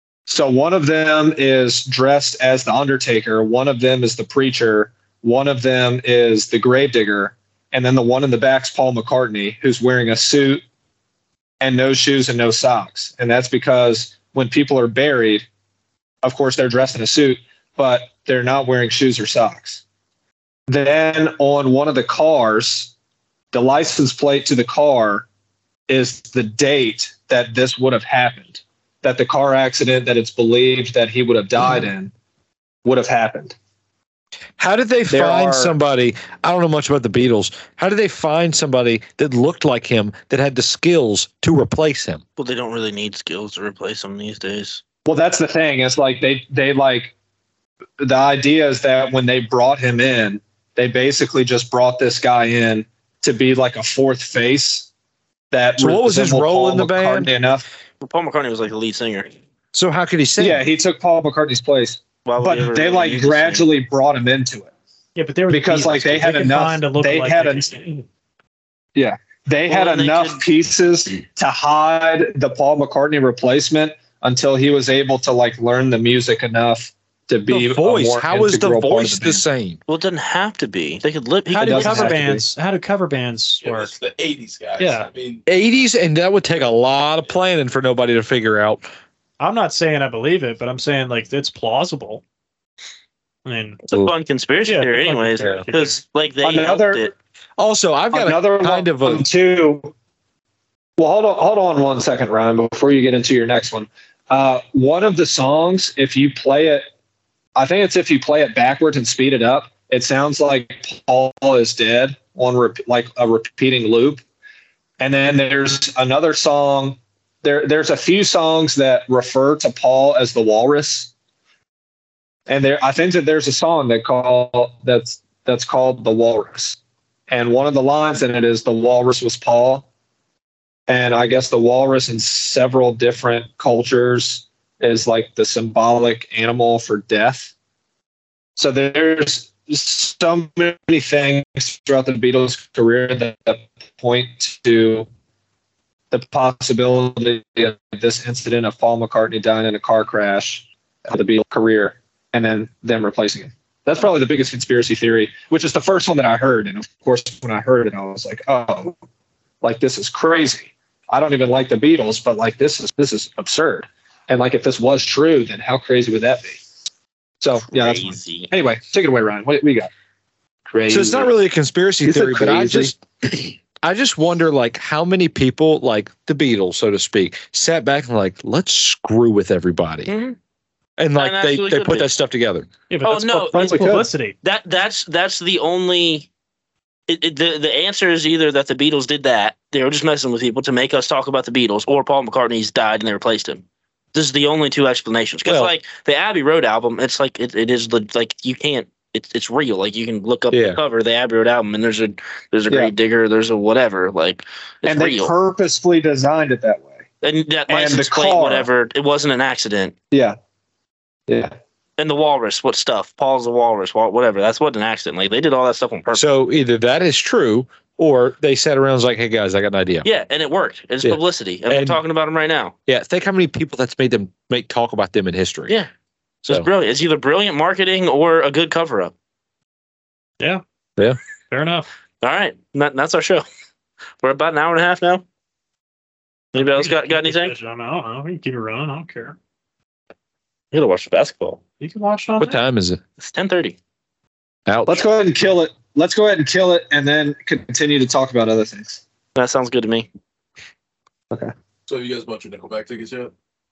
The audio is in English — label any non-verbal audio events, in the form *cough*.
So one of them is dressed as the undertaker, one of them is the preacher, one of them is the gravedigger, and then the one in the back's Paul McCartney, who's wearing a suit and no shoes and no socks. And that's because when people are buried, of course they're dressed in a suit, but they're not wearing shoes or socks. Then on one of the cars, the license plate to the car is the date that this would have happened, that the car accident that it's believed that he would have died Mm-hmm. in would have happened. How did they There find are- somebody? I don't know much about the Beatles. How did they find somebody that looked like him that had the skills to replace him? Well, they don't really need skills to replace them these days. Well, that's the thing. It's like they they like the idea is that when they brought him in, they basically just brought this guy in to be like a fourth face. That So what was his resembled role Paul in the band? McCartney Enough. Well, Paul McCartney was like the lead singer. So how could he sing? Yeah, he took Paul McCartney's place, Why would ever but they really like use a singer? gradually brought him into it. yeah, but they were the because, like, Beatles. they had could enough- find a look they alike had that a- they- they Well, had and they enough could- pieces to hide the Paul McCartney replacement until he was able to like learn the music enough to be the a voice. more How is the integral part of voice the, band. same? Well, it doesn't have to be. They could lip. He How could do doesn't lip-sync. cover have to be. bands? How do cover bands It work? was the 80s, guys. Yeah. I mean, 80s, and that would take a lot of planning for nobody to figure out. I'm not saying I believe it, but I'm saying like it's plausible. I mean, It's a fun conspiracy Yeah, theory, it's a fun anyways, conspiracy because like they Another- helped it. Also, I've got Another a kind of a one too. Well, hold on, hold on one second, Ryan, before you get into your next one. Uh, one of the songs, if you play it, I think it's if you play it backwards and speed it up, it sounds like Paul is dead on rep- like a repeating loop. And then there's another song. There, there's a few songs that refer to Paul as the Walrus. And there, I think that there's a song that call that's that's called the Walrus and one of the lines in it is the walrus was paul and i guess the walrus in several different cultures is like the symbolic animal for death so there's so many things throughout the beatles career that point to the possibility of this incident of paul mccartney dying in a car crash of the beatles career and then them replacing him that's probably the biggest conspiracy theory, which is the first one that I heard. And of course, when I heard it, I was like, oh, like this is crazy. I don't even like the Beatles, but like this is this is absurd. And like if this was true, then how crazy would that be? So Oh, yeah, that's mine. Crazy. Anyway, take it away, Ryan. What we got? Crazy. So it's not really a conspiracy You said theory, but I crazy. just I just wonder like how many people like the Beatles, so to speak, sat back and like, let's screw with everybody. Mhm. Mm-hmm. and like And they, actually they could put be. that stuff together. Yeah, but Oh, that's no, pub- that's it's- publicity. That that's that's the only. It, it, the the answer is either that the Beatles did that they were just messing with people to make us talk about the Beatles, or Paul McCartney's died and they replaced him. This is the only two explanations. Because Well- like the Abbey Road album, it's like it, it is le- like you can't. It's it's real. Like you can look up Yeah. the cover of the Abbey Road album, and there's a there's a Yeah. great digger, there's a whatever. Like it's and they real. purposefully designed it that way. and that and the license plate, car. whatever. It wasn't an accident. Yeah. Yeah. And the walrus, what stuff? Paul's the walrus, wha- whatever. That's what an accident. Like they did all that stuff on purpose. So either that is true, or they sat around and was like, "Hey guys, I got an idea." Yeah, and it worked. It's Yeah. publicity, and, we're And- talking about them right now. Yeah, think how many people that's made them make talk about them in history. Yeah. So, So- it's brilliant. It's either brilliant marketing or a good cover up. Fair enough. All right, and that, that's our show. *laughs* We're about an hour and a half now. Anybody else got, got anything? I don't know. We can keep it running. I don't care. You *laughs* gotta watch the basketball. You can watch it on What there. time is it? It's ten thirty. Ouch. Let's go ahead and kill it. Let's go ahead and kill it and then continue to talk about other things. That sounds good to me. So you guys bought your Nickelback tickets yet?